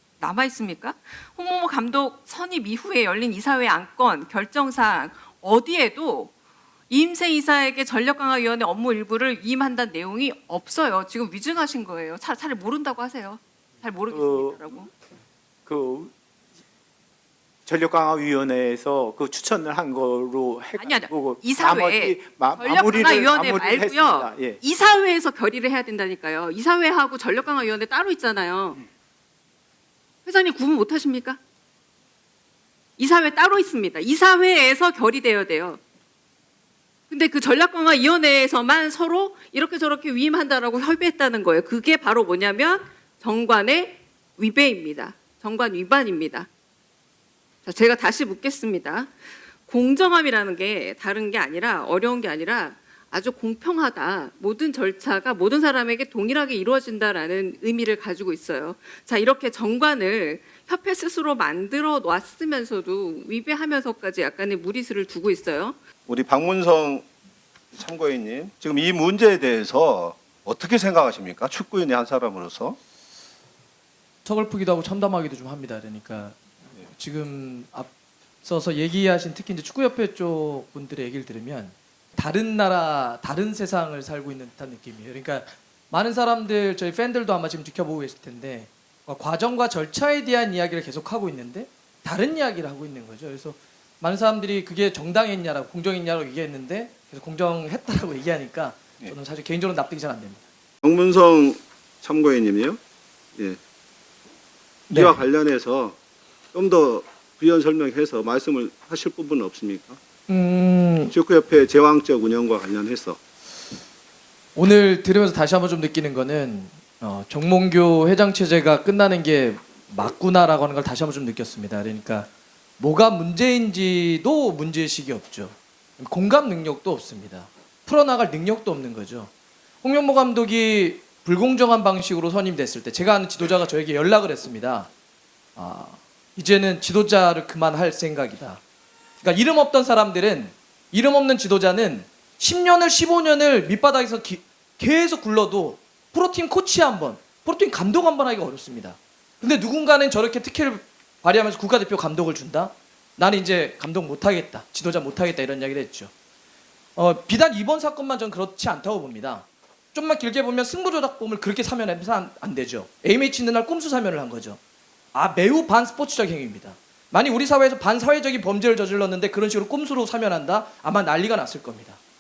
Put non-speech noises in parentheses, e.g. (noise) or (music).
남아 있습니까? 홍모모 감독 선임 이후에 열린 이사회 안건 결정 사항 어디에도 이 임생 이사에게 전력강화위원회 업무 일부를 위임한다는 내용이 없어요. 지금 위증하신 거예요. 잘, 잘 모른다고 하세요. 잘 모르겠습니다라고. 그 전력강화위원회에서 그 추천을 한 거로 아니, 아니. 해가지고 마, 마무리를 전력강화위원회 말고요. 예. 이사회에서 결의를 해야 된다니까요. 이사회하고 전력강화위원회 따로 있잖아요. 회장님 구분 못 하십니까? 이사회 따로 있습니다. 이사회에서 결의되어야 돼요. 근데 그 전략강화위원회에서만 서로 이렇게 저렇게 위임한다라고 협의했다는 거예요. 그게 바로 뭐냐면 정관의 위배입니다. 정관 위반입니다. 자, 제가 다시 묻겠습니다. 공정함이라는 게 다른 게 아니라 어려운 게 아니라 아주 공평하다. 모든 절차가 모든 사람에게 동일하게 이루어진다라는 의미를 가지고 있어요. 자, 이렇게 정관을 협회 스스로 만들어 놨으면서도 위배하면서까지 약간의 무리수를 두고 있어요. 우리 박문성 참고인님 지금 이 문제에 대해서 어떻게 생각하십니까? 축구인의 한 사람으로서 서글프기도 하고 참담하기도 좀 합니다. 그러니까 지금 앞서서 얘기하신 특히 이제 축구협회 쪽 분들의 얘기를 들으면 다른 나라, 다른 세상을 살고 있는 듯한 느낌이에요. 그러니까 많은 사람들 저희 팬들도 아마 지금 지켜보고 계실 텐데 어, 과정과 절차에 대한 이야기를 계속 하고 있는데 다른 이야기를 하고 있는 거죠. 그래서 많은 사람들이 그게 정당했냐라고 공정했냐라고 얘기했는데 그래서 공정했다라고 (laughs) 얘기하니까 예. 저는 사실 개인적으로 납득이 잘 안 됩니다. 박문성 참고인님이요. 예. 네. 이와 관련해서 좀 더 부연 설명해서 말씀을 하실 부분은 없습니까? 음, 축구협회 제왕적 운영과 관련해서 오늘 들으면서 다시 한번 좀 느끼는 거는 어, 정몽교 회장 체제가 끝나는 게 맞구나라고 하는 걸 다시 한번 좀 느꼈습니다. 그러니까 뭐가 문제인지도 문제의식이 없죠. 공감 능력도 없습니다. 풀어나갈 능력도 없는 거죠. 홍명보 감독이 불공정한 방식으로 선임됐을 때 제가 아는 지도자가 저에게 연락을 했습니다. 아, 이제는 지도자를 그만할 생각이다. 그러니까 이름 없던 사람들은 이름 없는 지도자는 10년을 15년을 밑바닥에서 기- 계속 굴러도 프로팀 코치 한 번, 프로팀 감독 한 번 하기가 어렵습니다. 근데 누군가는 저렇게 특혜를 발휘하면서 국가대표 감독을 준다? 나는 이제 감독 못하겠다, 지도자 못하겠다 이런 이야기를 했죠. 어, 비단 이번 사건만 전 그렇지 않다고 봅니다. 좀만 길게 보면 승부조작범을 그렇게 사면해서 안, 안 되죠. AMH 있는 날 꼼수 사면을 한 거죠. 아 매우 반스포츠적 행위입니다. 만약 우리 사회에서 반사회적인 범죄를 저질렀는데 그런 식으로 꼼수로 사면한다? 아마 난리가 났을 겁니다.